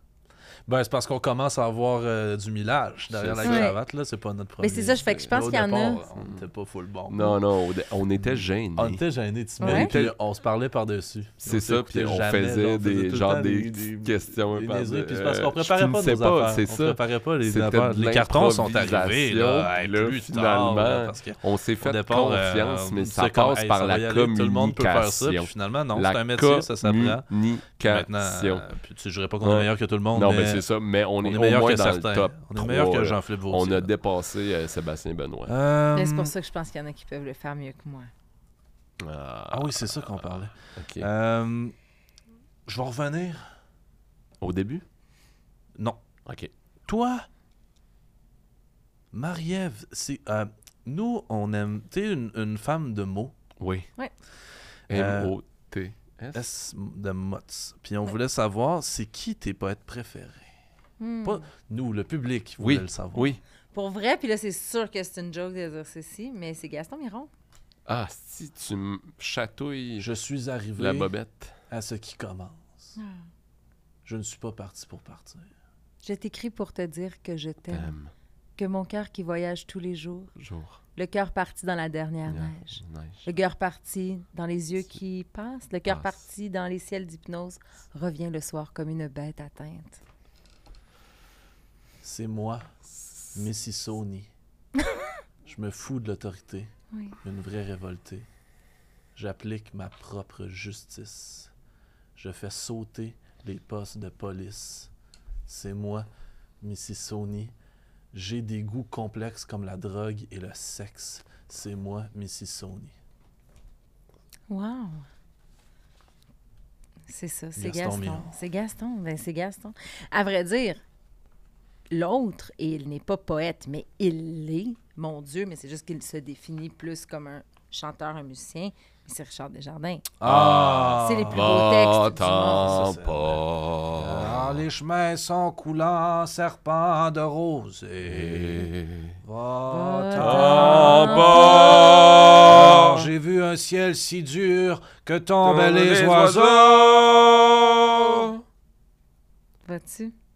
Ben, c'est parce qu'on commence à avoir euh, du millage derrière la C'est ça. cravate, là. C'est pas notre premier. Mm. Mais c'est ça, je fais que je pense Au qu'il y en a. départ, On était pas full bon. Non, non, on- on était gênés. On était gênés, tu Ouais. On se parlait par-dessus. C'est On ça, s'écoutait puis on jamais, là, faisait on des tout le genre temps des, petites questions. des par- niaiseries, puis c'est euh, parce qu'on je préparait pas finissais nos affaires. c'est on ça. préparait pas les C'était affaires. de Les cartons sont arrivés là, l'improvisation, hey, là, plus tard, là, finalement. parce que On s'est fait au départ, euh, confiance, on mais disait ça comme, passe hey, par ça va y la aller, communication. Tout le monde peut faire ça, puis finalement, non, c'est un métier, ça s'apprend. Maintenant, Communication. euh, puis tu dirais pas qu'on est Ouais. meilleur que tout le monde, Non, mais, mais c'est ça, mais on on est est au meilleur moins que dans le certains. top On est meilleur que trois, Jean-Philippe Vautier. On a là. dépassé euh, Sébastien Benoît. Euh, Mais c'est pour ça que je pense qu'il y en a qui peuvent le faire mieux que moi. Ah, Ah oui, c'est ça qu'on parlait. ok. Euh, Je vais revenir. Au début? Non. OK. Toi, Marie-Ève, c'est. euh, nous, on aime. T'es une, une femme de mots. Oui. Ouais. M-O-T-S. S de mots. Puis on voulait savoir, c'est qui tes poètes préférés? Hmm. Pas- Nous, le public, Oui, voulait le savoir. Oui. Pour vrai, puis là, c'est sûr que c'est une joke de dire ceci, mais c'est Gaston Miron. Ah, si tu me chatouilles Je suis arrivé la bobette. à ce qui commence. Ah. Je ne suis pas parti pour partir. Je t'écris pour te dire que je t'aime, T'aimes. que mon cœur qui voyage tous les jours, Jour. le cœur parti dans la dernière Yeah. neige, Neige. le cœur parti dans les yeux qui passent, le cœur Passe. parti dans les ciels d'hypnose, revient le soir comme une bête atteinte. C'est moi, Missy Sony. Je me fous de l'autorité. Oui. Une vraie révoltée. J'applique ma propre justice. Je fais sauter les postes de police. C'est moi, Missy Sony. J'ai des goûts complexes comme la drogue et le sexe. C'est moi, Missy Sony. Wow! C'est ça, c'est Gaston Gaston. Miron. C'est Gaston, ben c'est Gaston. À vrai dire, l'autre, il n'est pas poète, mais il l'est, mon Dieu, mais c'est juste qu'il se définit plus comme un chanteur, un musicien, mais c'est Richard Desjardins. Ah! C'est les plus beaux textes du Va-t'en monde. Ça, c'est- pas. Ah, les chemins sont coulants, serpents de rose. Et- Ah, Va-t'en Ah, Ah. bas. J'ai vu un ciel si dur que Tombe tombaient les oiseaux. oiseaux. Vas-tu?